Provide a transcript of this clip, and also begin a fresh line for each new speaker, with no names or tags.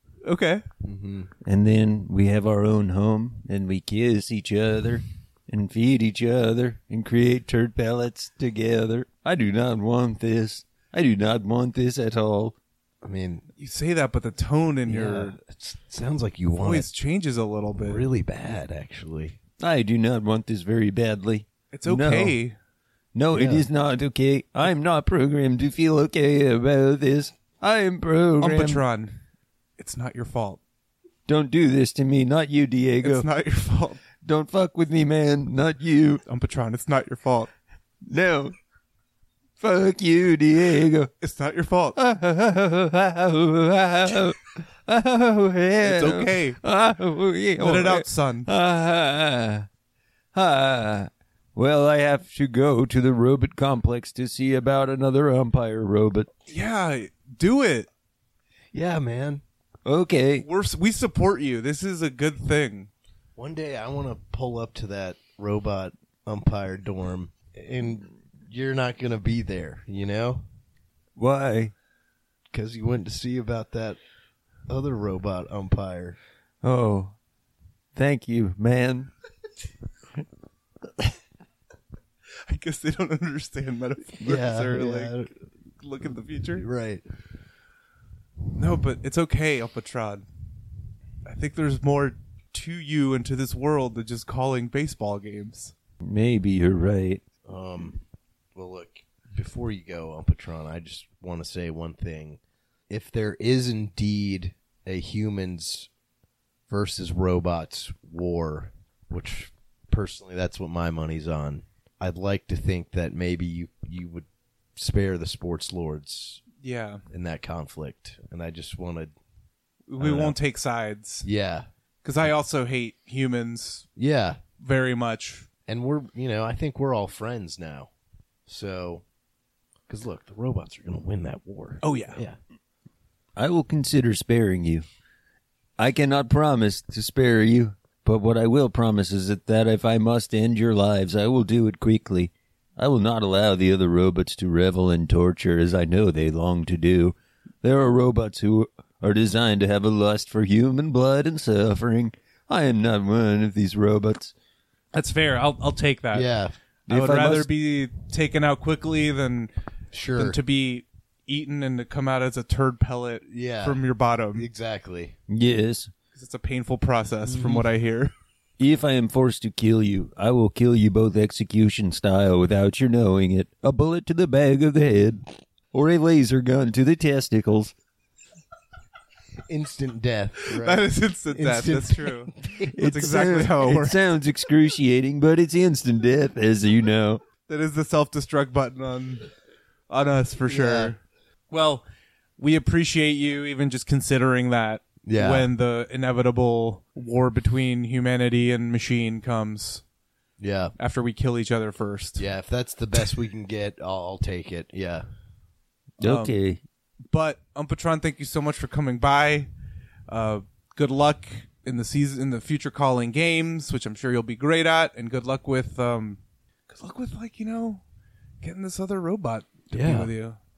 Okay.
Mm-hmm.
and then we have our own home, and we kiss each other, and feed each other, and create turd pellets together. I do not want this. I do not want this at all.
I mean,
You say that, but the tone in
yeah,
your
it sounds like you want
voice
it
changes a little bit.
really bad, actually.
I do not want this very badly.
It's
No.
okay.
No, it
Yeah.
is not okay. I'm not programmed to feel okay about this. I am programmed.
Umpatron, it's not your fault.
Don't do this to me. Not you, Diego.
It's not your fault.
Don't fuck with me, man. Not you.
Umpatron, it's not your fault.
No. Fuck you, Diego.
It's not your fault.
it's
It's okay. Let it out, son.
Ah, ah. Well, I have to go to the robot complex to see about another umpire robot.
Yeah, do it.
Yeah, man.
Okay.
We're we support you. This is a good thing.
One day I want to pull up to that robot umpire dorm, and you're not gonna be there, you know,
Why?
because you went to see about that other robot umpire.
Oh, thank you, man.
I guess they don't understand metaphors or like look at the
yeah,
future.
right.
No, but it's okay, Umpatron. I think there's more to you and to this world than just calling baseball games.
Maybe you're right.
Um, well, look, before you go, Umpatron, I just want to say one thing. If there is indeed a humans versus robots war, which personally that's what my money's on, I'd like to think that maybe you, you would spare the sports lords
Yeah,
in that conflict. And I just wanted,
we
don't know.
won't take sides
yeah,
because I also hate humans
yeah.
very much.
And we're, you know, I think we're all friends now. So, because look, the robots are going to win that war.
Oh yeah,
yeah.
I will consider sparing you. I cannot promise to spare you, but what I will promise is that, that if I must end your lives, I will do it quickly. I will not allow the other robots to revel in torture as I know they long to do. There are robots who are designed to have a lust for human blood and suffering. I am not one of these robots.
that's fair. I'll I'll take that.
Yeah,
I
If
would
I
rather
must-
be taken out quickly than,
sure.
than to be eaten and to come out as a turd pellet
Yeah.
from your bottom.
exactly.
Yes,
'Cause It's a painful process,
Mm-hmm.
from what I hear.
If I am forced to kill you, I will kill you both execution style without your knowing it. A bullet to the back of the head, or a laser gun to the testicles.
Instant death.
That
Right?
is instant
Instant
death.
uh,
That's true. That's
It
exactly
sounds-
how it
uh, it
works.
sounds excruciating, but it's instant death, as you know.
That is the self destruct button on on us for sure.
Yeah.
Well, we appreciate you even just considering that
Yeah.
when the inevitable war between humanity and machine comes
yeah,
after we kill each other first.
yeah. If that's the best we can get, I'll, I'll take it. Yeah.
Um,
Okay.
But Umpatron, thank you so much for coming by. Uh, good luck in the season in the future calling games, which I'm sure you'll be great at, and good luck with um, good luck with like you know, getting this other robot to be
Yeah.
with you.